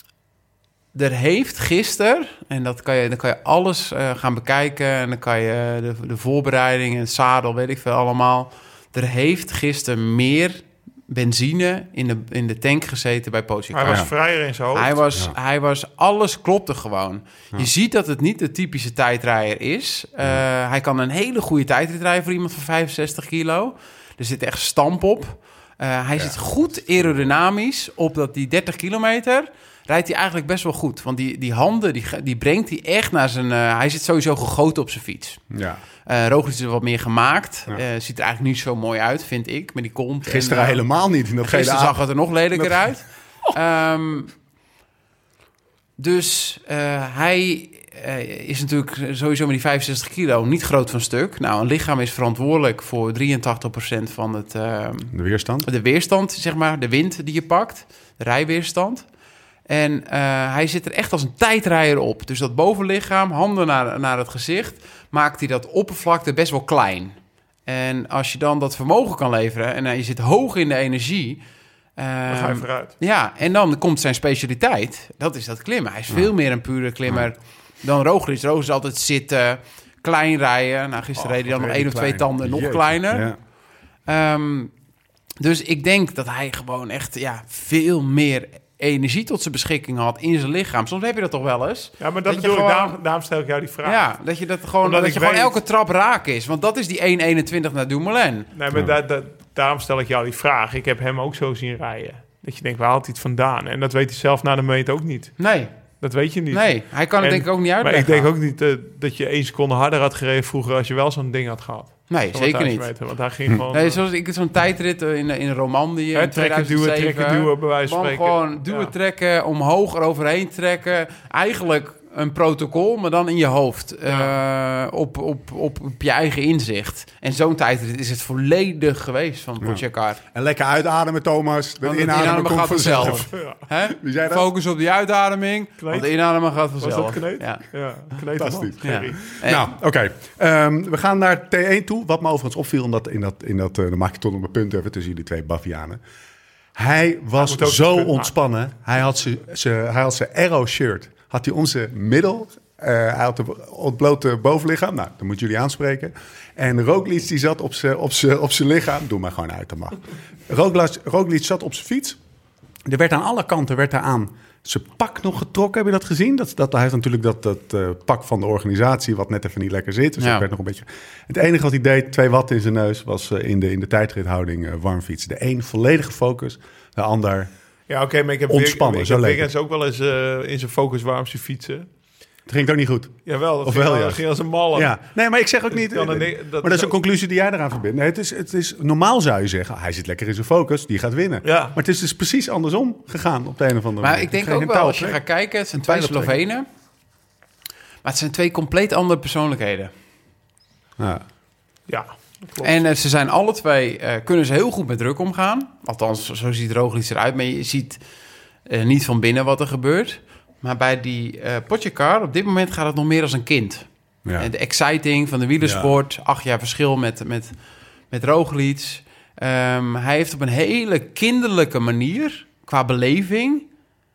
er heeft gisteren, en dat kan je, dan kan je alles eh, gaan bekijken... en dan kan je eh, de, de voorbereiding en het zadel, weet ik veel allemaal... er heeft gisteren meer benzine in de, in de tank gezeten bij Pogacar. Hij was Ja. vrijer in zijn hoofd. Oh Hij was, Ja. hij was, alles klopte gewoon. Je ziet dat het niet de typische tijdrijder is. Eh, Hij kan een hele goede tijdrit rijden voor iemand van 65 kilo. Er zit echt stamp op. Eh, hij zit goed aerodynamisch op dat, die 30 kilometer. Rijdt hij eigenlijk best wel goed. Want die, die handen, die, ge- die brengt hij echt naar zijn... eh, hij zit sowieso gegoten op zijn fiets. Ja. Eh Roglic is er wat meer gemaakt. Ja. Eh, ziet er eigenlijk niet zo mooi uit, vind ik. Met die kont. en, Gisteren eh, helemaal niet in dat gele Gisteren zag... zag het er nog lelijker Met- uit. Ehm, dus eh, hij eh, is natuurlijk sowieso met die 65 kilo niet groot van stuk. Nou, een lichaam is verantwoordelijk voor 83% van het, ehm, De weerstand. de weerstand, zeg maar, de wind die je pakt, de rijweerstand. En eh, hij zit er echt als een tijdrijder op. Dus dat bovenlichaam, handen naar, naar het gezicht, maakt hij dat oppervlakte best wel klein. En als je dan dat vermogen kan leveren en eh, je zit hoog in de energie. Dan ga je ehm, vooruit. ja, en dan komt zijn specialiteit. Dat is dat klimmen. Hij is veel meer een pure klimmer dan Roglic. Roglic is altijd zitten, klein rijden. Nou, gisteren reed hij dan nog één of twee tanden nog kleiner. Ja. Ehm, dus ik denk dat hij gewoon echt ja, veel meer energie tot zijn beschikking had in zijn lichaam. Soms heb je dat toch wel eens? Ja, maar dat, Dat je bedoel ik. gewoon- Daarom, daarom stel ik jou die vraag. Ja, dat je, dat gewoon, Omdat dat ik je gewoon weet- elke trap raak is. Want dat is die 1.21 naar Dumoulin. Nee, maar da- da- daarom stel ik jou die vraag. Ik heb hem ook zo zien rijden. Dat je denkt, waar haalt hij het vandaan? En dat weet hij zelf na de meet ook niet. Nee, Dat weet je niet. nee, hij kan het En- denk ik ook niet Maar uitleggen. ik denk ook niet eh, dat je één seconde harder had gereden vroeger als je wel zo'n ding had gehad. Nee, zeker niet. Meter, want hij ging gewoon... Nee, zoals ik zo'n tijdrit eh, in, in Romandie eh, hè, in trekken, duwen, 2007. trekken, duwen, bij wijze van Gewoon, spreken. gewoon duwen, Ja. trekken, omhoog, eroverheen trekken. Eigenlijk een protocol, maar dan in je hoofd. Eh, op, op, op, op je eigen inzicht. En zo'n tijd is het volledig geweest van Pogacar. En lekker uitademen, Thomas. De Want het inademen, inademen komt gaat vanzelf. vanzelf. Ja, Hè? Wie zei dat? Focus op die uitademing, Kneed. want de inademen gaat eh, was vanzelf. dat kneed? Ja. ja kneed Fantastisch. man. Gerry. Ja. En- Nou, oké. Ehm, we gaan naar T1 toe. Wat me overigens opviel, omdat in dat, in dat, eh, dan maak ik toch nog mijn punt even tussen jullie twee bavianen. Hij was moet ook zo een punt ontspannen. Hij had zijn- zijn hij had zijn arrow shirt. Had hij om zijn middel. Eh, hij had een ontblote bovenlichaam. Nou, dat moeten jullie aanspreken. En Roglic die zat op zijn op zijn- op zijn lichaam. Doe maar gewoon uit, dat mag. Roglic, Roglic zat op zijn fiets. Er werd aan alle kanten werd daar aan zijn pak nog getrokken. Heb je dat gezien? Dat, dat, hij heeft natuurlijk dat, dat eh, pak van de organisatie, wat net even niet lekker zit. Dus Ja. dat werd nog een beetje... Het enige wat hij deed, twee watt in zijn neus, was eh, in, de, in de tijdrithouding eh, warm fietsen. De een volledige focus, de ander... Ja, oké, maar ik heb Ontspannen, ik zo heb leek Wiggins ook wel eens eh, in zijn focus warm zien fietsen. Het ging toch niet goed? Jawel, dat Of ging, wel, wel- ja. dat ging als een Oh. malle. Ja, nee, maar ik zeg ook Dus niet... dan een- eh, dat maar is dat is een ook- conclusie die jij eraan verbindt. Nee, het is, het is, normaal zou je zeggen, ah, hij zit lekker in zijn focus, die gaat winnen. Ja. Maar het is dus precies andersom gegaan op de een of andere Maar manier. ik denk Geen ook wel, touw als je trekken. gaat kijken, het zijn twee Een pijl op trekken. Slovenen. Maar het zijn twee compleet andere persoonlijkheden. Ja. Ja, klopt. En eh, ze zijn alle twee, eh, kunnen ze heel goed met druk omgaan. Althans, zo ziet Roglic eruit. Maar je ziet eh, niet van binnen wat er gebeurt. Maar bij die eh Potjekar, op dit moment gaat het nog meer als een kind. Ja. En de exciting van de wielersport. Acht jaar verschil met, met, met Roglic. Ehm, hij heeft op een hele kinderlijke manier, qua beleving...